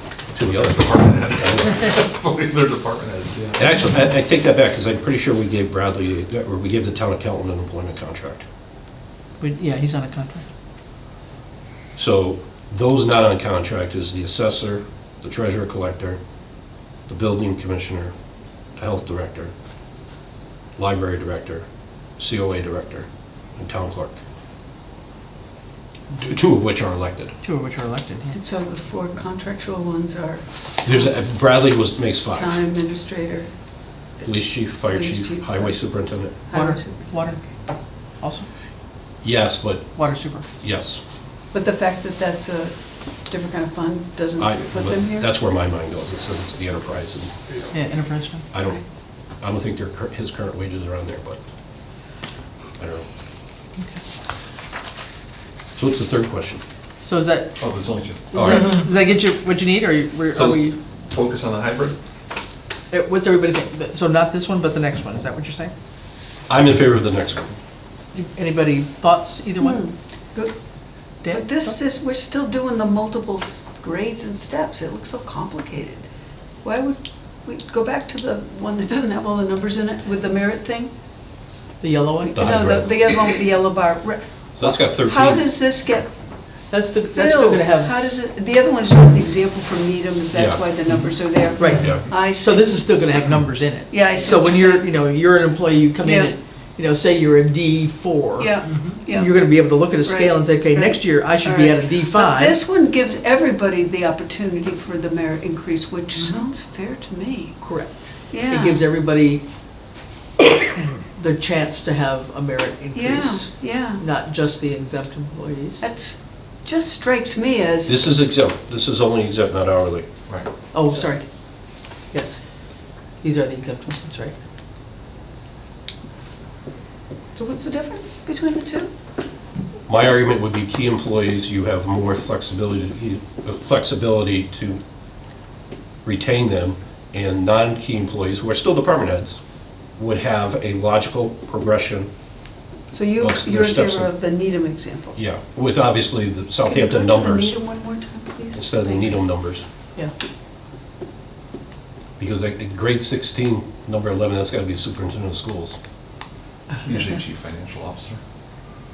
to the other. department head. Voting their department heads, yeah. And actually, I I take that back, because I'm pretty sure we gave Bradley, or we gave the town accountant an employment contract. But, yeah, he's on a contract. So those not on contract is the assessor, the treasurer collector, the building commissioner, the health director, library director, COA director, and town clerk. Two- Two of which are elected. Two of which are elected, yeah. And so the four contractual ones are There's, a- Bradley was, makes town five. administrator, Police chief, fire Police chief, chief. highway superintendent. highway Water, super- water, also, Yes, but, water super. yes. But the fact that that's a different kind of fund doesn't I, put them but here? that's where my mind goes. It says it's the enterprise, and Yeah, enterprise fund. I don't, I don't think their, cur- his current wages are on there, but, I don't know. So what's the third question? So is that, Oh, there's only two. All right. does that get you what you need, or you- we're- are So- we, Focus on the hybrid? eh, what's everybody think? Th- So not this one, but the next one, is that what you're saying? Mm-hmm. I'm in favor of the next one. Anybody thoughts, either Hmm. one? But Dan? but this is, we're still doing the multiple s- grades and steps. It looks so complicated. Why would we go back to the one that doesn't have all the numbers in it with the merit thing? The yellow one? The No, hybrid. the- the other one with the yellow bar. Re- So that's got 13. How does this get That's the, that's still filled? gonna How have, does it, the other one is just the example from Needham, is that's Yeah. why the numbers are there. Right. Yeah. I so see. this is still gonna have numbers in it. Yeah, I see So what when you're you're, saying. you know, you're an employee, you come in, Yeah. and you know, say you're a D four. Yeah, yeah. You're gonna be able to look at a Right, scale and say, okay, right. next year I should All be right. at a D But five. this one gives everybody the opportunity for the merit increase, which sounds fair to me. Correct. Yeah. Uh-huh. It gives everybody the chance to have a merit Yeah, increase, yeah. not just the exempt employees. That's, just strikes me as, This is exempt, this is only exempt, not hourly. Right. Oh, sorry. Yes. These are the exempt ones, right? so what's the difference between the two? My argument would be key employees, you have more flexibility, uh, flexibility to retain them, and non-key employees, who are still department heads, would have a logical progression, So you, Well, so you're in there's steps favor in- of the Needham example? yeah, with obviously the Southampton Can you numbers go to the Needham one more time, please? instead of the Thanks. Needham numbers. Yeah. Because like grade 16, number 11, that's got to be superintendent of schools. Usually chief financial officer.